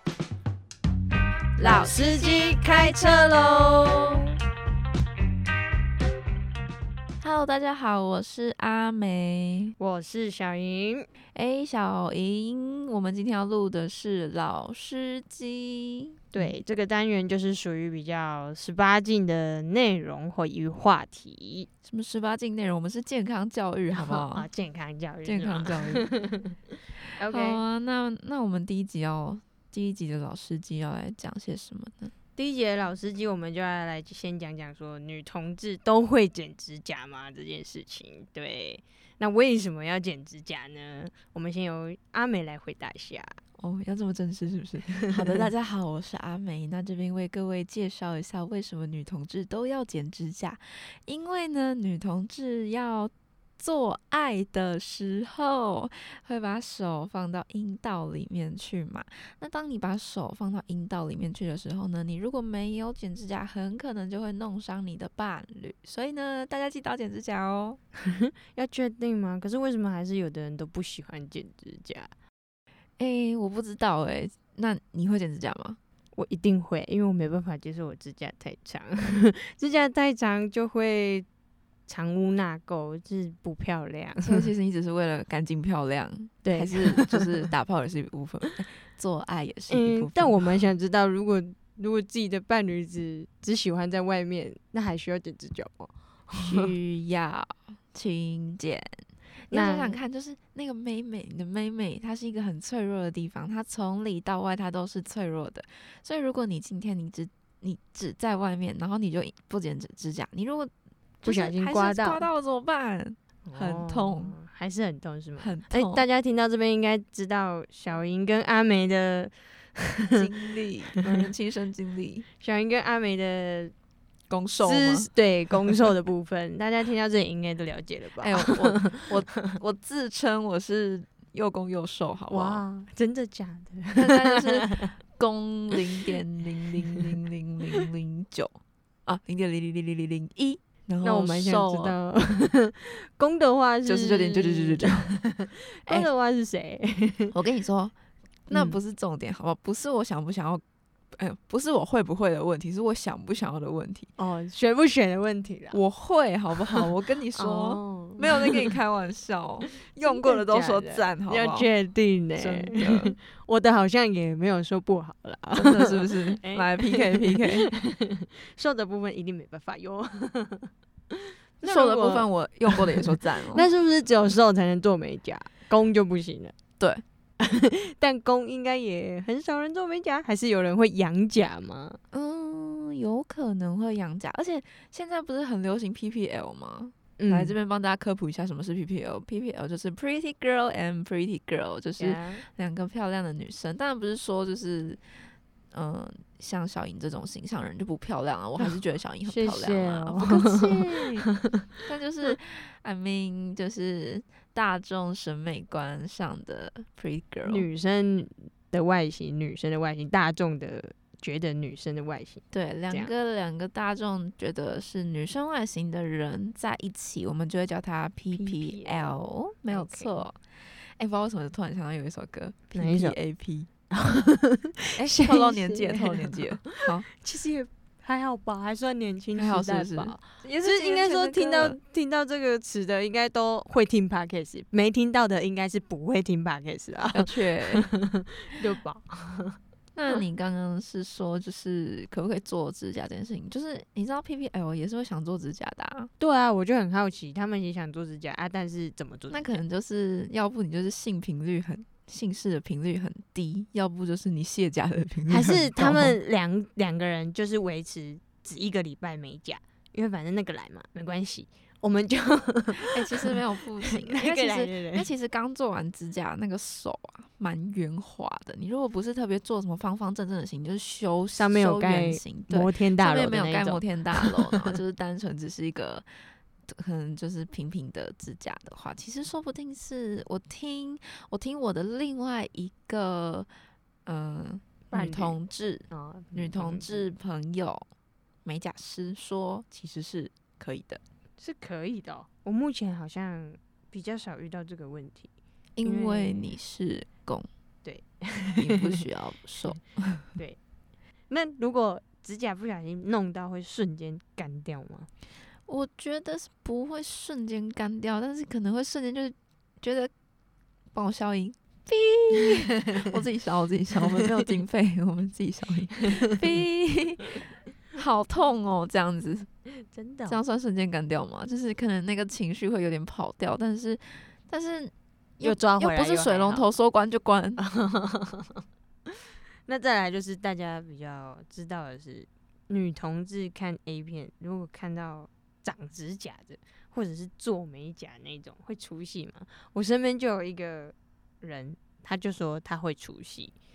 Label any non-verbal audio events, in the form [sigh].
老司机开车喽！Hello，大家好，我是阿梅。我是小莹，哎，小莹，我们今天要录的是老司机。对这个单元就是属于比较十八禁的内容或与话题，什么十八禁内容？我们是健康教育，好不好 [laughs] [laughs] 啊，？健康教育，健康是吗教育。 [laughs] 好 OK，啊，那那我们第一集要第一集的老司机要来讲些什么呢？第一节老司机，我们就要来先讲讲说女同志都会剪指甲吗这件事情。对，那为什么要剪指甲呢？我们先由阿美来回答一下。哦，要这么正式是不是？ [laughs] 好的，大家好，我是 [laughs] 阿梅。那这边为各位介绍一下为什么女同志都要剪指甲，因为呢，女同志要做爱的时候会把手放到阴道里面去嘛。那当你把手放到阴道里面去的时候呢，你如果没有剪指甲，很可能就会弄伤你的伴侣。所以呢，大家记得要剪指甲哦。要确定吗？可是为什么还是有的人都不喜欢剪指甲？诶、我不知道诶、那你会剪指甲 [laughs] 吗？我一定会，因为我没办法接受我指甲太长， [laughs] 指甲太长就会藏污纳垢，就是不漂亮。所以其实你只是为了干净漂亮，还对，是就是打炮也是一部分， [laughs] 哎做爱也是一部分。嗯，[laughs] 但我蛮想知道，如果如果自己的伴侣只只喜欢在外面，那还需要剪指甲吗？需要勤俭。 [laughs] 你要那想想看，就是那个妹妹，你的妹妹，她是一个很脆弱的地方，她从里到外她都是脆弱的。所以如果你今天你只你只在外面，然后你就不剪指指甲，你如果不就是小心还是刮刮到到了怎么办？很哦痛，还是很痛是吗？很哎、痛。大家听到这边应该知道小莹跟阿梅的经 [laughs] 历，本人亲身经 [laughs] 历，小莹跟阿梅的攻受吗？知 [laughs] 对攻受的部分，大家听到这里应该都了解了吧？哎、我我我我自称我是又攻又受，好不好？哇，真的假大的？概就是攻零点零零零零零零九啊，零点零零零零零零一。然那我后蛮想受知道，攻的话是九十九点九九九九九。攻的话是谁？ [laughs] 我跟你说，那嗯不是重点，好不好？不是我想不想要，哎、不是我会不会的问题，是我想不想要的问题。哦，选不选的问题啦。我会，好不好？我跟你说。哦没有在跟你开玩 [laughs] 笑，用过的都说赞，好不要好？确定呢、真的，我的好像也没有说不好啦，真的是不 [laughs] 是？哎来 PK PK，瘦的部分一定没办法 [laughs] 哟。那 [laughs] 瘦的如果部分我用过的也说赞 [laughs] 哦。那是不是只有瘦才能做美甲，公就不行了？对， [laughs] 但公应该也很少人做美甲，还是有人会养甲吗？嗯，有可能会养假，而且现在不是很流行 PPL 吗？嗯来这边帮大家科普一下什么是 PPL。PPL 就是 Pretty Girl and Pretty Girl，就是呀两个漂亮的女生。当然不是说就是，嗯、像小莹这种形象人就不漂亮啊，我还是觉得小莹很哦谢漂亮啊，谢哦哦不客气。但就是，I mean，就是大众审美观上的 Pretty Girl，女生的外形，女生的外形，大众的觉得女生的外形，对，两样个两个大众觉得是女生外形的人在一起，我们就会叫它 PPL，没有 OK 错。哎、不知道为什么突然想到有一首歌哪一首 [laughs] PPAP，哎，透露年纪了，谢透谢露年纪了， [laughs] 好，其实也还好吧，还算年轻还好是不时是代吧。也就是应该说听到对听到这个词的，应该都会听 podcast，没听到的应该是不会听 podcast [laughs] 啊，要哦确。对吧？ [laughs] 那你刚刚是说，就是可不可以做指甲这件事情？就是你知道 PPL 也是会想做指甲的、啊，对啊，我就很好奇，他们也想做指甲啊，但是怎么做指甲？那可能就是要不你就是性频率很性事的频率很低，要不就是你卸甲的 [laughs] 频率还很是他高们两两个人就是维持只一个礼拜美甲，因为反正那个来嘛，没关系，我们就 [laughs] 哎、其实没有不行啊，因那为个其来的实因为人。其实刚做完指甲那个手啊，蛮圆滑的。你如果不是特别做什么方方正正的形，就是修上面有修盖圆形，对，摩天上大楼面的没有那盖一摩种，天大楼，然后就是单纯只是一个。可能就是平平的指甲的话，其实说不定是我听我听我的另外一个嗯、伴女侣同志哦女同，志朋友美甲师说，其实是可以的。是可以的哦、我目前好像比较少遇到这个问题。因因为为你是公，对，你不需要 [laughs] 瘦。那如果指甲不小心弄到，会瞬间干掉吗？我觉得是不会瞬间干掉，但是可能会瞬间就是觉得帮我消音，哔，我自己消，我自己消，我们没有经费，我们自己消音，哔， [laughs] 好痛哦，这样子，真的哦这样算瞬间干掉吗？就是可能那个情绪会有点跑掉，但是但是又抓又回来，不是水龙头。说关就关，那再来就是大家比较知道的是，女同志看 A 片，如果看到长指甲的，或者是做美甲那种，会出戏吗？我身边就有一个人，他就说他会出戏，